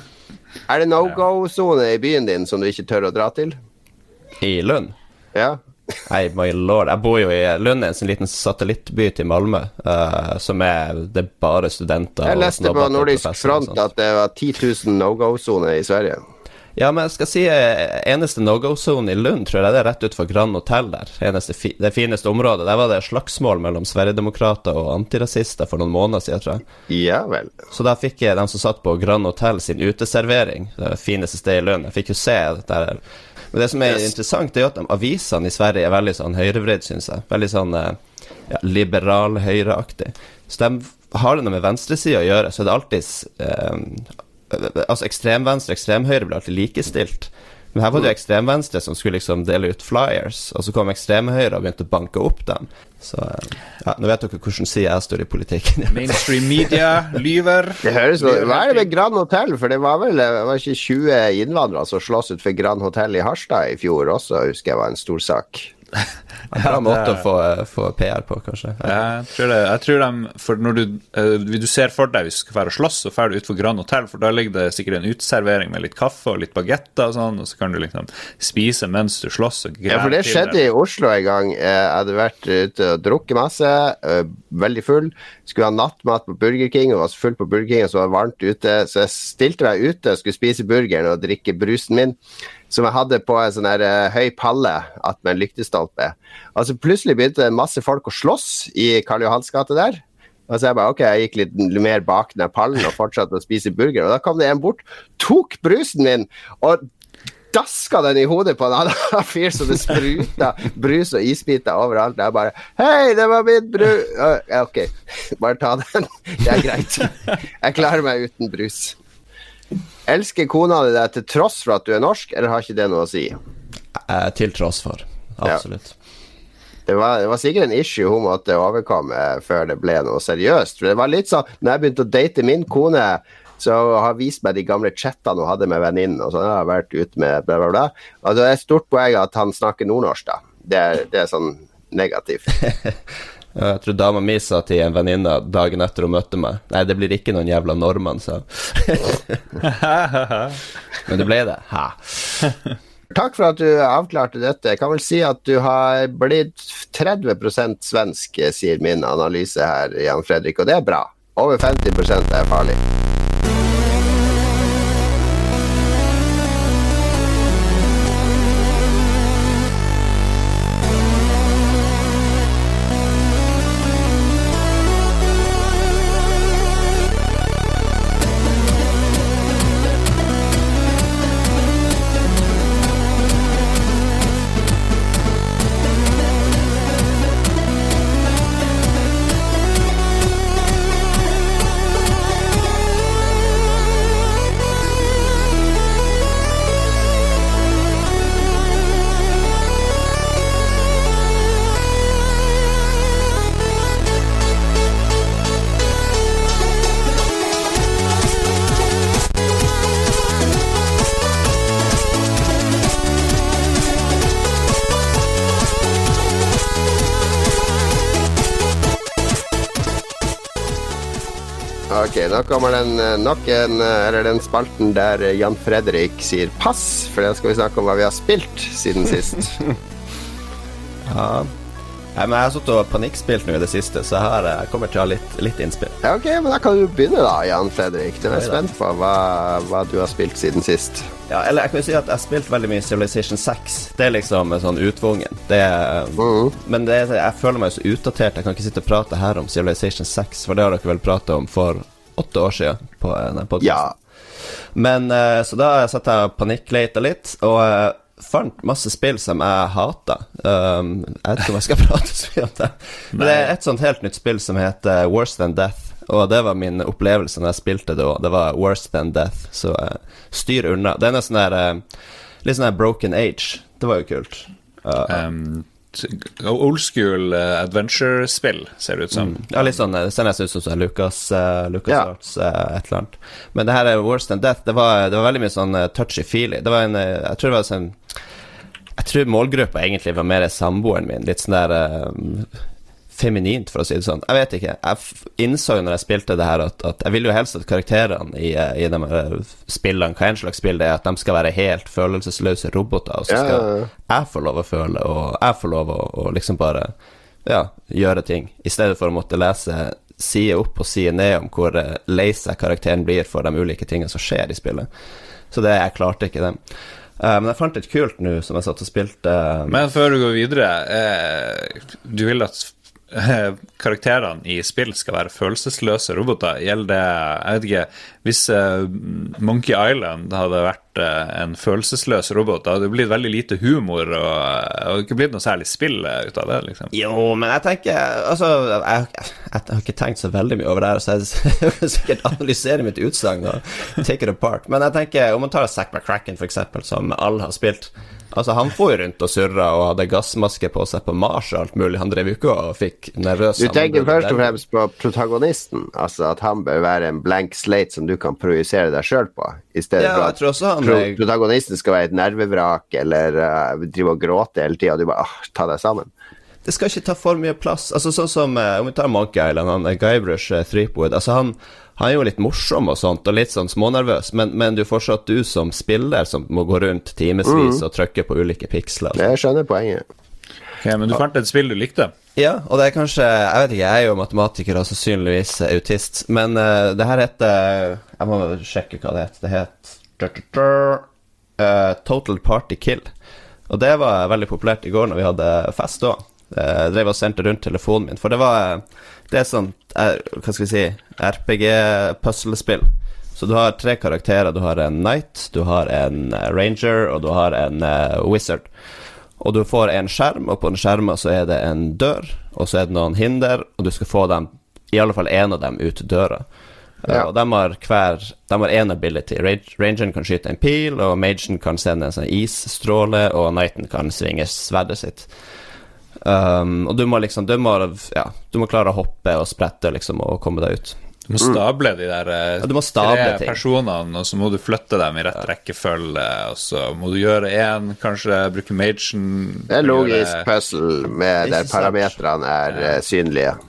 Er det no go-sone i byen din som du ikke tør å dra til? I Lund? Ja. Nei, my lord. Jeg bor jo i Lund, en sånn liten satellittby til Malmö, uh, som er Det er bare studenter Jeg og leste på Nordisk Front at det var 10 000 no go-sone i Sverige. Ja, men jeg skal si eh, eneste no go-sone i Lund, tror jeg, det er rett utenfor Grand Hotell der. Eneste det fineste området. Der var det slagsmål mellom Sverigedemokrater og antirasister for noen måneder siden, tror jeg. Ja vel. Så da fikk jeg dem som satt på Grand Hotell sin uteservering, det fineste stedet i Lund. Jeg fikk jo se der. Men det som er Yes. interessant, det er jo at avisene i Sverige er veldig sånn høyrevridd, syns jeg. Veldig sånn eh, ja, liberal, høyreaktig. Så de har det noe med venstresida å gjøre, så er det alltid eh, Altså ekstremvenstre og ekstremhøyre blir alltid likestilt. Men her var det jo ekstremvenstre som skulle liksom dele ut flyers, og så kom ekstremhøyre og begynte å banke opp dem. Så eh, ja, nå vet dere hvordan side jeg står i politikken. Mainstream media lyver. Det høres Hva er det med Grand Hotell? For det var vel det var ikke 20 innvandrere som slåss ut for Grand Hotell i Harstad i fjor også, husker jeg var en stor sak. En bra måte å få, få PR på, kanskje. Ja. Jeg tror, det, jeg tror de For når du, eh, du ser for deg hvis du skal dra og slåss, så drar du utfor Grand Hotell, for da ligger det sikkert en uteservering med litt kaffe og litt bagetter og sånn, og så kan du liksom spise mens du slåss og Ja, for det skjedde i Oslo en gang. Eh, Jeg hadde vært ute og drukket masse, eh, veldig full. Skulle ha nattmat på Burger King, og var så full på Burger King, og så var det varmt ute. Så jeg stilte meg ute og skulle spise burgeren og drikke brusen min, som jeg hadde på en sånn her uh, høy palle attmed en lyktestolpe. Og så Plutselig begynte det masse folk å slåss i Karl Johans gate der. Og så jeg bare, ok, jeg gikk litt mer bak den pallen og fortsatte å spise burger. Og da kom det en bort, tok brusen min og daska den i hodet på en annen fyr så det spruta brus og isbiter overalt. Jeg bare Hei, det var mitt brus! Uh, ok, bare ta den. Det er greit. Jeg klarer meg uten brus. Elsker kona di deg til tross for at du er norsk, eller har ikke det noe å si? Eh, til tross for. Absolutt. Det var, det var sikkert en issue hun måtte overkomme før det ble noe seriøst. For det var litt sånn, når jeg begynte å date min kone, så har vist meg de gamle chattene hun hadde med venninnen. og sånn, jeg har vært ute med bla, bla, bla. Altså, det er et stort poeng at han snakker nordnorsk, da. Det er, det er sånn negativt. Jeg tror dama mi sa til en venninne dagen etter hun møtte meg Nei, det blir ikke noen jævla nordmann, sa. Men det ble det. Ha. Takk for at du avklarte dette. Jeg kan vel si at du har blitt 30% svensk, sier min analyse her, Jan Fredrik, og det er bra. Over 50% er farlig. Kommer den eh, nok en, eh, eller den spalten der eh, Jan Fredrik sier pass, for da skal vi snakke om hva vi har spilt siden sist. Ja. Nei, men jeg har sittet og panikkspilt nå i det siste, så jeg, har, jeg kommer til å ha litt, litt innspill. Ja, ok, men Da kan du begynne, da, Jan Fredrik. Du er spent på hva, hva du har spilt siden sist. Ja, eller jeg kan jo si at jeg har spilt veldig mye Civilization 6. Det er liksom sånn utvungen. Det er, -hmm. Men det jeg føler meg så utdatert. Jeg kan ikke sitte og prate her om Civilization 6, for det har dere vel pratet om for åtte år siden på en podcasten. Ja. Men eh, Så da satt jeg og panikkleita litt, og eh, fant masse spill som jeg hata. Um, jeg vet ikke om jeg skal prate så mye om det. Men det er et sånt helt nytt spill som heter Worse Than Death. Og det var min opplevelse når jeg spilte det òg. Det var Worse Than Death, så uh, styr unna. Det er noe sånn der uh, Litt sånn der Broken Age. Det var jo kult. Uh, Um, old school uh, adventure-spill, ser det ut som. Ja, litt sånn, det ser nesten ut som sånn Lucas, uh, Lucas Ja. Arts, uh, et eller annet. Men det her er Worse Than Death. Det var, det var veldig mye sånn uh, touchy-feely. Det var en uh, Jeg tror det var sånn Jeg tror målgruppa egentlig var mer samboeren min. Litt sånn der uh, feminint, for å si det sånn. Jeg vet ikke. Jeg f- innså jo når jeg spilte det her, at, at jeg vil jo helst at karakterene i, uh, i de her spillene, hva enn slags spill det er, at de skal være helt følelsesløse roboter, og så skal ja, ja. jeg få lov å føle, og jeg får lov å, og liksom bare ja, gjøre ting, i stedet for å måtte lese side opp og side ned om hvor eh, lei seg karakteren blir for de ulike tingene som skjer i spillet. Så det, jeg klarte ikke det. Eh, men jeg fant et kult nå som jeg satt og spilte. eh, Men før du går videre, eh, du vil at eh, karakterene i spill skal være følelsesløse roboter. Gjelder det Jeg vet ikke Hvis eh, Monkey Island hadde vært eh, en følelsesløs robot, Det hadde blitt veldig lite humor og, og ikke blitt noe særlig spill eh, ut av det, liksom. Jo, men jeg tenker Altså, jeg, jeg, jeg har ikke tenkt så veldig mye over det her, så jeg kan sikkert analysere mitt utsagn og take it apart. Men jeg tenker, om man tar Zack McCracken, for eksempel, som alle har spilt Altså, han får jo rundt og surra og hadde gassmaske på seg på Mars og alt mulig. Han drev jo ikke og fikk nervøs Du tenker først og fremst på protagonisten, altså at han bør være en blank slate som du kan projisere deg sjøl på, i stedet Ja, for jeg at han pro er- protagonisten skal være et nervevrak eller uh, drive og gråte hele tida, og du bare ah, ta deg sammen. det skal ikke ta for mye plass. Altså Sånn som uh, Om vi tar Monkey Island, han eh, Guybrush uh, Threepwood altså han, han er jo litt morsom og sånt, og litt sånn smånervøs, men, men du er fortsatt du som spiller som må gå rundt timevis og trykke på ulike piksler. Jeg skjønner poenget. Ok, men du fant et spill du likte? Ja, og det er kanskje Jeg vet ikke, jeg er jo matematiker og sannsynligvis autist, men uh, det her heter Jeg må sjekke hva det heter. Det het uh, Total Party Kill. Og det var veldig populært i går når vi hadde fest òg. Uh, drev og sendte rundt telefonen min, for det var Det er eh, Hva skal vi si RPG-puslespill. Så du har tre karakterer. Du har en knight, du har en eh, ranger, og du har en eh, wizard. Og du får en skjerm, og på den skjermen så er det en dør, og så er det noen hinder, og du skal få dem, i alle fall én av dem, ut døra. Eh, Ja. Og de har hver De har én ability. Rangeren kan skyte en pil, og magen kan sende en sånn isstråle, og knighten kan svinge sverdet sitt. Um, og du må liksom du må, ja, du må klare å hoppe og sprette liksom og komme deg ut. Du må stable de der eh, Ja, du må stable tre ting. personene, og så må du flytte dem i rett rekkefølge, og så må du gjøre én, kanskje bruke magen Det er en logisk puzzle med der parametrene er eh, synlige.